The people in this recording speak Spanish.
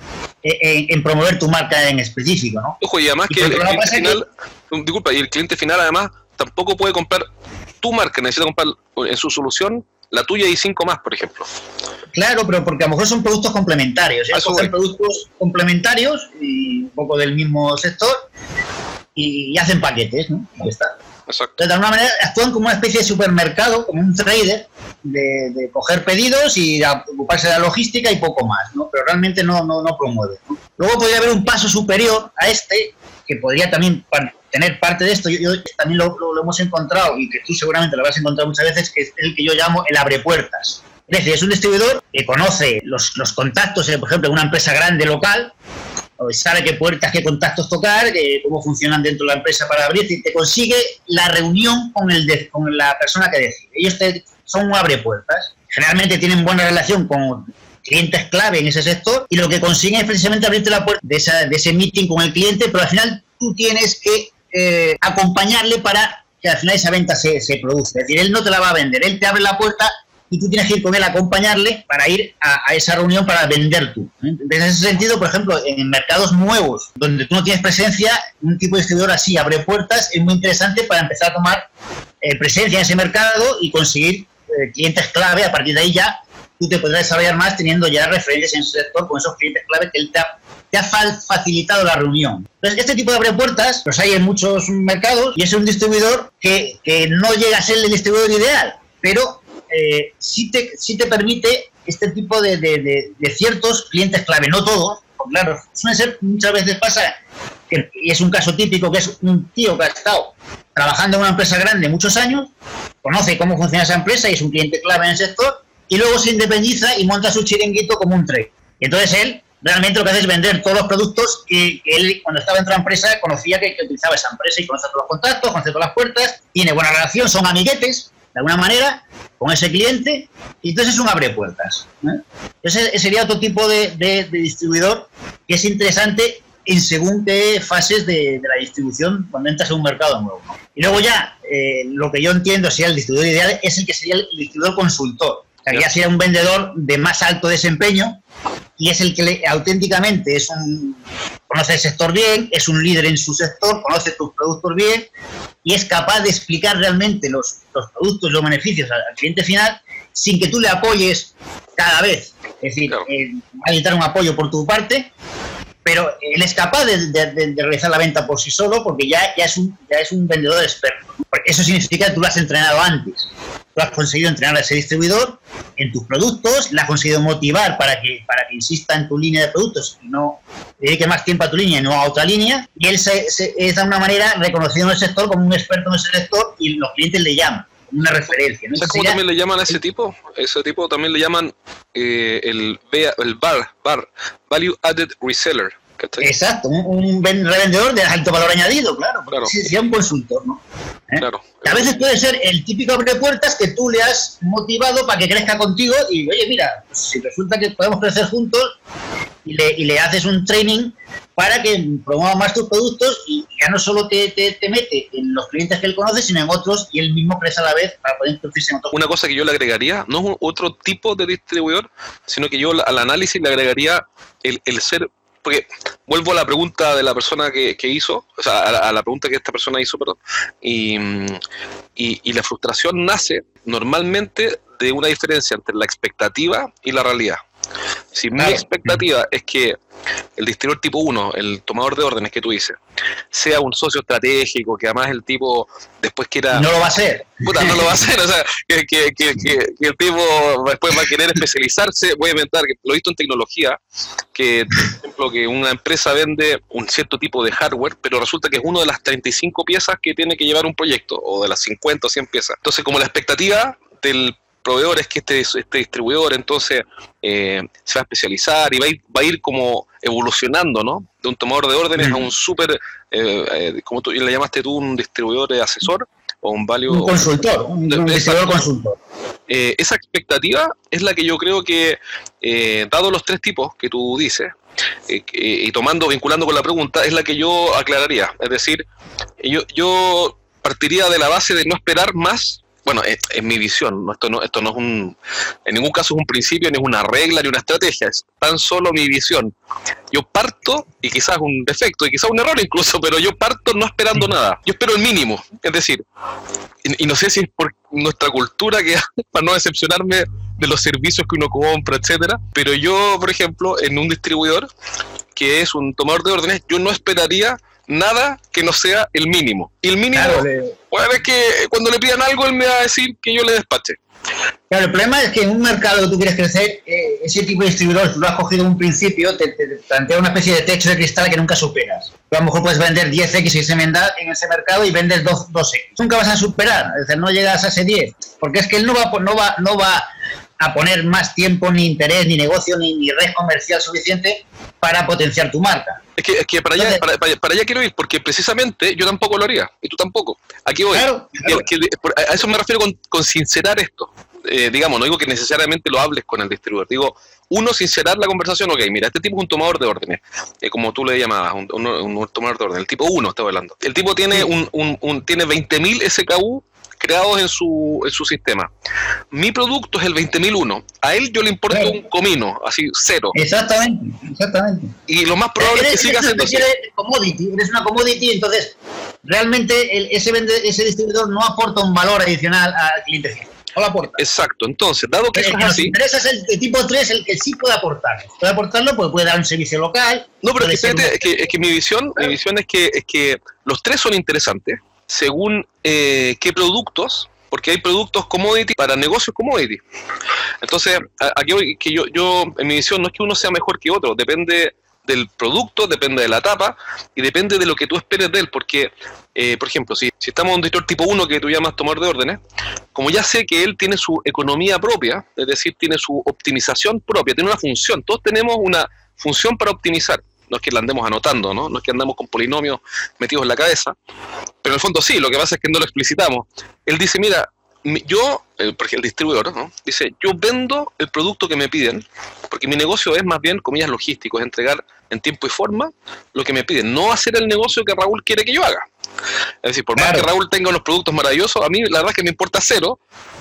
en, promover tu marca en específico, ¿no? Ojo, y además que el, cliente final, disculpa, y el cliente final además tampoco puede comprar tu marca, necesita comprar en su solución la tuya y cinco más, por ejemplo. Claro, pero porque a lo mejor son productos complementarios. ¿eh? Son productos complementarios y un poco del mismo sector y, hacen paquetes, ¿no? Ahí está. Exacto. de alguna manera actúan como una especie de supermercado, como un trader, de, coger pedidos y ocuparse de la logística y poco más, ¿no? Pero realmente no, no, no promueve. Luego podría haber un paso superior a este, que podría también tener parte de esto, yo, también lo, hemos encontrado y que tú seguramente lo vas a encontrar muchas veces, que es el que yo llamo el abre puertas. Es decir, es un distribuidor que conoce los, los contactos, por ejemplo, de una empresa grande local, sabe qué puertas, qué contactos tocar, cómo funcionan dentro de la empresa para abrir, y te consigue la reunión con, el con la persona que decide. Ellos son un abre puertas. Generalmente tienen buena relación con clientes clave en ese sector y lo que consiguen es precisamente abrirte la puerta de, de ese meeting con el cliente, pero al final tú tienes que eh, acompañarle para que al final esa venta se, se produzca. Es decir, él no te la va a vender, él te abre la puerta y tú tienes que ir con él a acompañarle para ir a, esa reunión para vender tú. ¿eh? En ese sentido, por ejemplo, en mercados nuevos, donde tú no tienes presencia, un tipo de distribuidor así abre puertas, es muy interesante para empezar a tomar eh, presencia en ese mercado y conseguir clientes clave. A partir de ahí ya tú te podrás desarrollar más teniendo ya referencias en su sector con esos clientes clave que él te ha te ha facilitado la reunión. Entonces, este tipo de abre puertas los hay en muchos mercados y es un distribuidor que, no llega a ser el distribuidor ideal, pero eh, sí, te, sí te permite este tipo de, ciertos clientes clave, no todos, claro, suele ser, muchas veces pasa, que, y es un caso típico, que es un tío que ha estado trabajando en una empresa grande muchos años, conoce cómo funciona esa empresa y es un cliente clave en el sector, y luego se independiza y monta su chiringuito como un trade. Y entonces él realmente lo que hace es vender todos los productos que, él, cuando estaba en otra empresa, conocía que, utilizaba esa empresa y conoce todos los contactos, conoce todas las puertas, tiene buena relación, son amiguetes, de alguna manera, con ese cliente, y entonces es un abre puertas. Ese sería otro tipo de, distribuidor que es interesante en según qué fases de, la distribución cuando entras en un mercado nuevo. Y luego ya, eh, lo que yo entiendo sería el distribuidor ideal es el que sería el distribuidor consultor. O sea, que ya sería un vendedor de más alto desempeño, y es el que auténticamente es un, conoce el sector bien, es un líder en su sector, conoce tus productos bien y es capaz de explicar realmente los, los productos y los beneficios al, cliente final sin que tú le apoyes cada vez. Es decir, eh, va a necesitar un apoyo por tu parte, pero él es capaz de, realizar la venta por sí solo porque ya, ya, es, un, ya es un vendedor experto. Eso significa que tú lo has entrenado antes. Tú has conseguido entrenar a ese distribuidor en tus productos, le has conseguido motivar para que, para que insista en tu línea de productos y no dedique más tiempo a tu línea y no a otra línea. Y él se, es de una manera reconocido en el sector como un experto en ese sector y los clientes le llaman una referencia. ¿no? ¿Sabes cómo también le llaman a ese tipo? Ese tipo también le llaman eh, el, el bar, bar, Value Added Reseller. Exacto, un, revendedor de alto valor añadido, claro, claro. sería un consultor, ¿no? ¿Eh? Claro. A veces puede ser el típico abre puertas que tú le has motivado para que crezca contigo y, oye, mira, si resulta que podemos crecer juntos y le, y le haces un training para que promueva más tus productos y ya no solo te, te, mete en los clientes que él conoce, sino en otros y él mismo crece a la vez para poder introducirse en otros. Una cosa que yo le agregaría, no es otro tipo de distribuidor, sino que yo al análisis le agregaría el, el ser porque vuelvo a la pregunta de la persona que, hizo, o sea, a la, pregunta que esta persona hizo, perdón, y, y, la frustración nace normalmente de una diferencia entre la expectativa y la realidad. Si mi expectativa es que el distribuidor tipo 1, el tomador de órdenes que tú dices, sea un socio estratégico, que además el tipo después quiera... No lo va a hacer. Puta, no lo va a hacer, o sea, que, que, que, que el tipo después va a querer especializarse, voy a inventar, que lo he visto en tecnología, que por ejemplo que una empresa vende un cierto tipo de hardware, pero resulta que es una de las 35 piezas que tiene que llevar un proyecto, o de las 50 o 100 piezas. Entonces, como la expectativa del proveedor es que este, este distribuidor entonces eh, se va a especializar y va a, ir, va a ir como evolucionando, ¿no? De un tomador de órdenes a un súper, eh, eh, como tú le llamaste tú, un distribuidor asesor o un value... Un consultor, un, distribuidor consultor. esa expectativa es la que yo creo que, dado los tres tipos que tú dices, y tomando, vinculando con la pregunta, es la que yo aclararía. Es decir, yo, yo partiría de la base de no esperar más bueno, es, mi visión, esto, no, esto no es un, en ningún caso es un principio, ni es una regla, ni una estrategia, es tan solo mi visión. Yo parto, y quizás un defecto, y quizás un error incluso, pero yo parto no esperando nada, yo espero el mínimo, es decir, y, no sé si es por nuestra cultura, que para no decepcionarme de los servicios que uno compra, etcétera, pero yo, por ejemplo, en un distribuidor que es un tomador de órdenes, yo no esperaría nada que no sea el mínimo. Y el mínimo, puede ver que cuando le pidan algo, él me va a decir que yo le despache. Claro, el problema es que en un mercado que tú quieres crecer, eh, ese tipo de distribuidor, lo has cogido en un principio, te, plantea una especie de techo de cristal que nunca superas. Tú a lo mejor puedes vender 10X y ese en ese mercado y vendes 2, x Nunca vas a superar, es decir, no llegas a ese 10, porque es que él no va, no va, no va a poner más tiempo, ni interés, ni negocio, ni, ni red comercial suficiente para potenciar tu marca. Es que, es que para, allá, para, para, allá quiero ir, porque precisamente yo tampoco lo haría, y tú tampoco. Aquí voy. a eso me refiero con, con sincerar esto. Eh, digamos, no digo que necesariamente lo hables con el distribuidor, digo, uno, sincerar la conversación, ok, mira, este tipo es un tomador de órdenes, eh, como tú le llamabas, un, un, tomador de órdenes, el tipo 1 estoy hablando. El tipo tiene, un, un, tiene 20.000 SKU creados en su, en su sistema. Mi producto es el 20001. A él yo le importo un comino, así, cero. Exactamente, exactamente. Y lo más probable es que siga siendo así. commodity, eres una commodity, entonces realmente el, ese, ese distribuidor no aporta un valor adicional al cliente final. No lo aporta. Exacto, entonces, dado que eso es así. interesa es el, tipo 3, el que sí puede aportar. Puede aportarlo, pues puede dar un servicio local. No, pero es que, es que, mi visión, mi visión es que, es que los tres son interesantes según eh, qué productos, porque hay productos commodity para negocios commodity. Entonces, aquí que yo, yo, en mi visión no es que uno sea mejor que otro, depende del producto, depende de la etapa y depende de lo que tú esperes de él, porque, eh, por ejemplo, si, si estamos en un director tipo 1 que tú llamas tomar de órdenes, como ya sé que él tiene su economía propia, es decir, tiene su optimización propia, tiene una función, todos tenemos una función para optimizar no es que la andemos anotando, ¿no? No es que andamos con polinomios metidos en la cabeza, pero en el fondo sí, lo que pasa es que no lo explicitamos. Él dice, mira, yo, porque el distribuidor, ¿no? Dice, yo vendo el producto que me piden, porque mi negocio es más bien, comillas, logístico, es entregar en tiempo y forma lo que me piden, no hacer el negocio que Raúl quiere que yo haga. Es decir, por más que Raúl tenga unos productos maravillosos, a mí la verdad es que me importa cero,